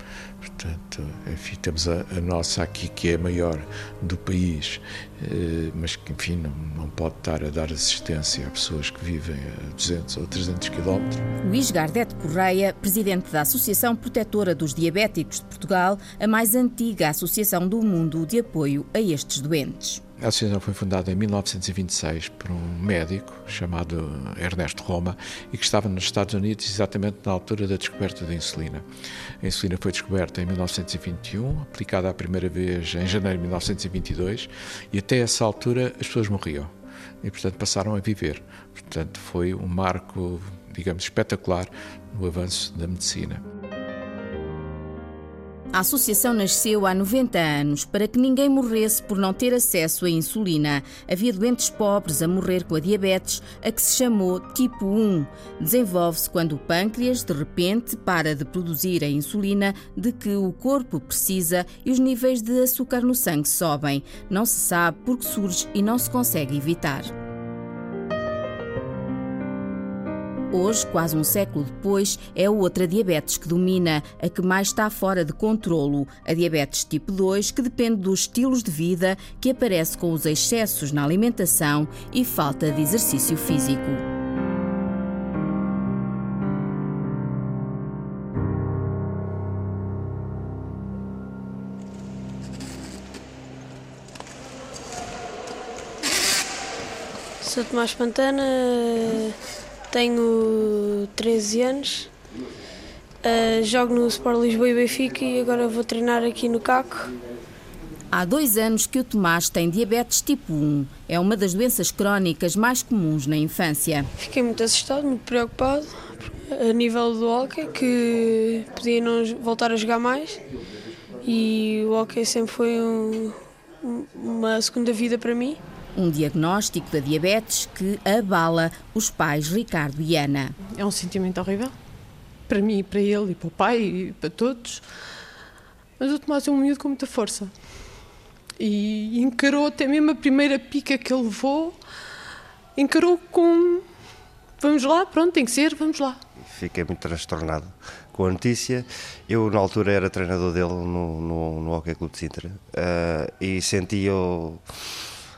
Portanto, enfim, temos a, a, nossa aqui, que é a maior do país, eh, mas que, enfim, não, não pode estar a dar assistência a pessoas que vivem a 200 ou 300 quilómetros. Luís Gardete Correia, presidente da Associação Protetora dos Diabéticos de Portugal, a mais antiga associação do mundo de apoio a estes doentes. A associação foi fundada em 1926 por um médico chamado Ernesto Roma e que estava nos Estados Unidos exatamente na altura da descoberta da insulina. A insulina foi descoberta em 1921, aplicada a primeira vez em janeiro de 1922 e até essa altura as pessoas morriam e, portanto, passaram a viver. Portanto, foi um marco, digamos, espetacular no avanço da medicina. A associação nasceu há 90 anos para que ninguém morresse por não ter acesso à insulina. Havia doentes pobres a morrer com a diabetes, a que se chamou tipo 1. Desenvolve-se quando o pâncreas, de repente, para de produzir a insulina de que o corpo precisa e os níveis de açúcar no sangue sobem. Não se sabe por que surge e não se consegue evitar. Hoje, quase um século depois, é outra diabetes que domina, a que mais está fora de controlo, a diabetes tipo 2, que depende dos estilos de vida que aparece com os excessos na alimentação e falta de exercício físico. Sou Tomás Pantana, tenho 13 anos, uh, jogo no Sport Lisboa e Benfica e agora vou treinar aqui no CACO. Há dois anos que o Tomás tem diabetes tipo 1. É uma das doenças crónicas mais comuns na infância. Fiquei muito assustado, muito preocupado a nível do hockey, que podia não voltar a jogar mais. E o hockey sempre foi um, uma segunda vida para mim. Um diagnóstico da diabetes que abala os pais Ricardo e Ana. É um sentimento horrível. Para mim, para ele e para o pai e para todos. Mas o Tomás é um miúdo com muita força. E encarou até mesmo a primeira pica que ele levou, encarou com vamos lá, pronto, tem que ser, vamos lá. Fiquei muito transtornado com a notícia. Eu, na altura, era treinador dele no, no, no Hockey Clube de Sintra uh, e sentia